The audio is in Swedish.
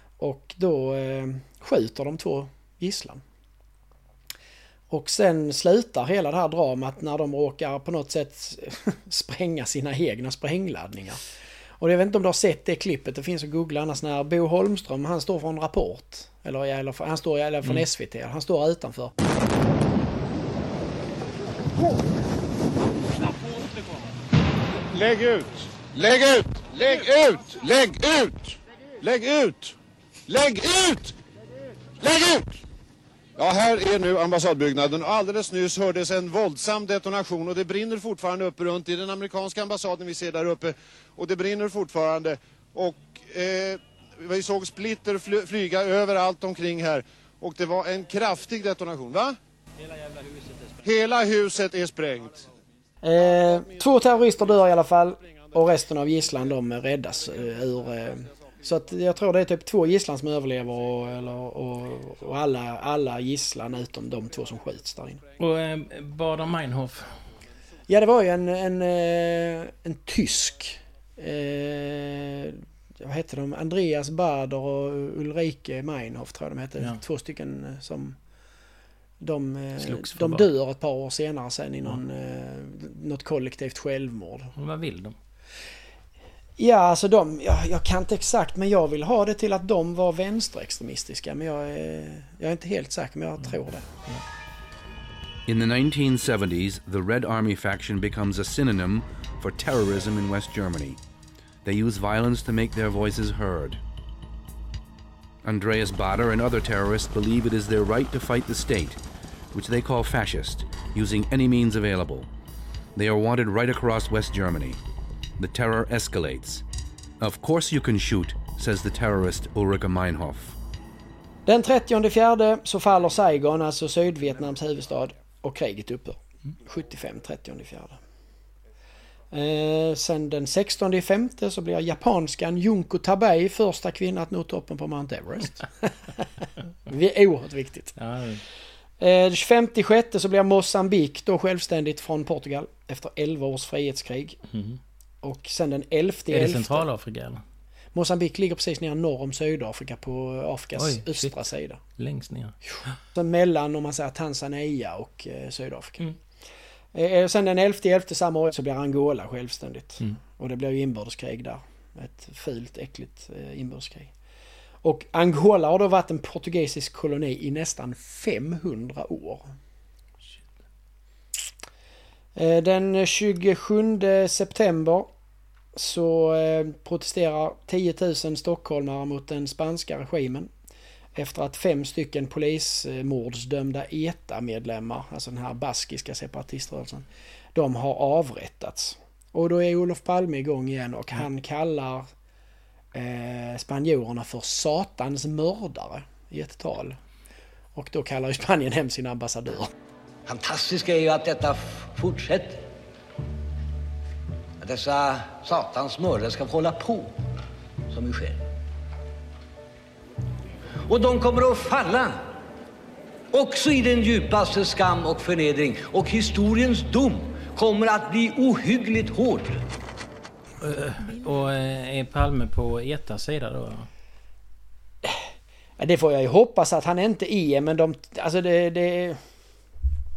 Och då eh, skjuter de två gisslan. Och sen slutar hela det här dramat när de råkar på något sätt spränga sina egna sprängladdningar. Och jag vet inte om du har sett det klippet, det finns att googla annars när Bo Holmström, han står från Rapport. Eller, eller han står eller från Mm. SVT, han står utanför. Lägg ut! Lägg ut! Lägg ut! Lägg ut! Lägg ut! Lägg ut! Lägg ut! Ja, här är nu ambassadbyggnaden. Och alldeles nyss hördes en våldsam detonation och det brinner fortfarande uppe runt i den amerikanska ambassaden vi ser där uppe. Och det brinner fortfarande. Och eh, vi såg splitter fly- flyga överallt omkring här. Och det var en kraftig detonation, va? Hela huset är sprängt. Eh, två terrorister dör i alla fall. Och resten av gisslan de räddas eh, ur... Eh, så att jag tror det är typ två gisslan som överlever och, eller, och, och alla, alla gisslan utom de två som skjuts där inne. Och eh, Baader-Meinhof. Ja, det var ju en, en, eh, en tysk. Eh, vad hette de? Andreas Bader och Ulrike Meinhof tror jag de hette. Ja. Två stycken eh, som... De, eh, de dör ett par år senare sen i någon, eh, något kollektivt självmord. Vad vill de? Ja, alltså de, ja, jag kan inte exakt men jag vill ha det till att de var vänsterextremistiska. Men jag är, jag är inte helt säker men jag mm. tror det. In the 1970s, the Red Army faction becomes a synonym for terrorism in West Germany. They use violence to make their voices heard. Andreas Bader and other terrorists believe it is their right to fight the state, which they call fascist, using any means available. They are wanted right across West Germany. The terror escalates. Of course you can shoot, says the terrorist Ulrika Meinhof. Den 30 fjärde så faller Saigon, alltså Sydvietnams huvudstad, och kriget upphör. 75, 30 fjärde. Eh, sen den 16 femte så blir japanskan Junko Tabei första kvinna att nå toppen på Mount Everest. Det är oerhört viktigt. Eh, 25 sjätte så blir Mosambik då självständigt från Portugal efter 11 års frihetskrig. Mhm. Och sen den 11 Är det Centralafrika eller? Mosambik ligger precis nere norr om Sydafrika på Afrikas Oj, östra shit. sida. Längst ner. Så mellan om man säger Tanzania och eh, Sydafrika. Eh, sen den 11 elfte samma år så blir Angola självständigt. Mm. Och det blir ju inbördeskrig där. Ett fult, äckligt eh, inbördeskrig. Och Angola har då varit en portugisisk koloni i nästan 500 år. Eh, Den 27 september så eh, protesterar 10 000 stockholmare mot den spanska regimen efter att fem stycken polismordsdömda ETA-medlemmar, alltså den här baskiska separatiströrelsen, de har avrättats. Och då är Olof Palme igång igen och han kallar eh, spanjorerna för satans mördare i ett tal. Och då kallar ju Spanien hem sin ambassadör. fantastiska är ju att detta fortsätter. Att dessa satans mördare ska få hålla på som nu sker. Och de kommer att falla också i den djupaste skam och förnedring. Och historiens dom kommer att bli ohyggligt hård. Eh, Och eh, är Palme på ETAs sida då? Ja, Det får jag ju hoppas att han inte är, men de... Alltså det... det